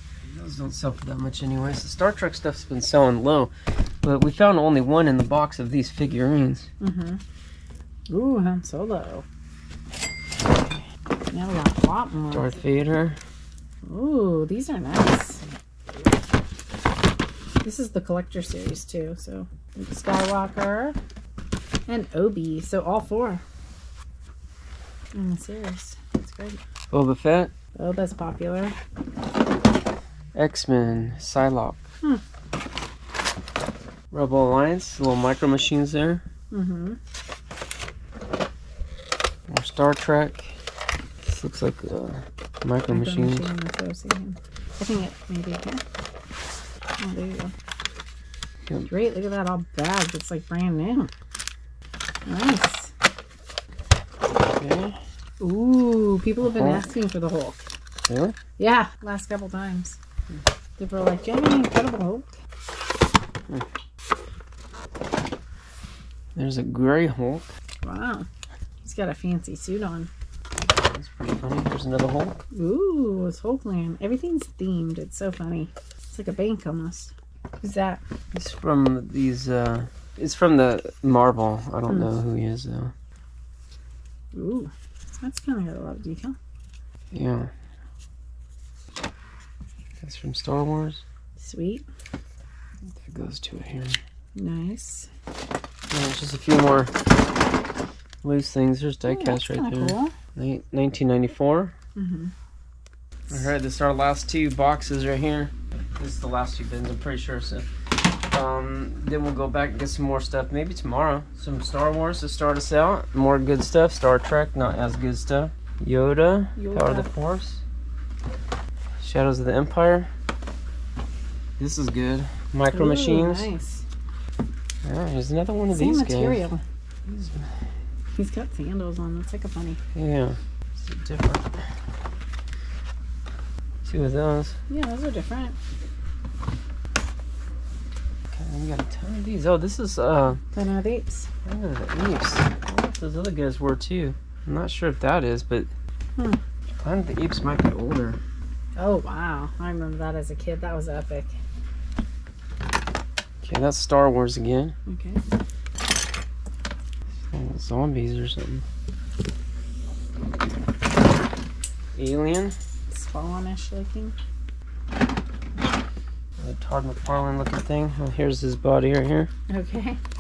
those don't sell for that much anyways. The Star Trek stuff's been selling low, but we found only one in the box of these figurines. Mm-hmm. Ooh, Han Solo. Now we got a lot more. Darth Vader. Ooh, these are nice. This is the collector series too, so Luke Skywalker and Obi, so all four in the series. That's great. Boba Fett. Oh, that's popular. X-Men. Psylocke. Hmm. Rebel Alliance. Little micro machines there. Mm-hmm. More Star Trek. This looks like uh, micro machines. Machine, I. I think it maybe yeah. Oh, there you go. Yep. Great, look at that all bagged. It's like brand new. Nice. Okay. Ooh, people have been Hulk. asking for the Hulk. Really? Yeah, last couple times. People are like, do you have any Incredible Hulk? There's a gray Hulk. Wow. He's got a fancy suit on. That's pretty funny. There's another Hulk. Ooh, it's Hulkland. Everything's themed. It's so funny. It's like a bank almost. Who's that? It's from these. uh It's from the Marvel. I don't Hmm. know who he is though. Ooh, that's kind of got a lot of detail. Yeah. That's from Star Wars. Sweet. That goes to it here. Nice. Yeah, just a few more loose things. There's diecast that's right there. Cool. Nin- 1994. Mm-hmm. Alright, this is our last two boxes right here. This is the last two bins, I'm pretty sure. So, um, then we'll go back and get some more stuff. Maybe tomorrow. Some Star Wars to start us out. More good stuff. Star Trek, not as good stuff. Yoda, Power of the Force. Shadows of the Empire. This is good. Micro Ooh, Machines. Nice. Yeah, here's another one of Same these material. guys. He's got sandals on. That's like a funny. Yeah, it's different. Two of those. Yeah, those are different. Okay, we got a ton of these. Oh, this is uh. Planet of the Apes. Oh, the Apes. I wonder if those other guys were too. I'm not sure if that is, but Hmm. Planet of the Apes might be older. Oh wow, I remember that as a kid. That was epic. Okay, that's Star Wars again. Okay. Zombies or something. Alien. Spawn-ish looking. A Todd McFarlane looking thing. Oh, here's his body right here. Okay.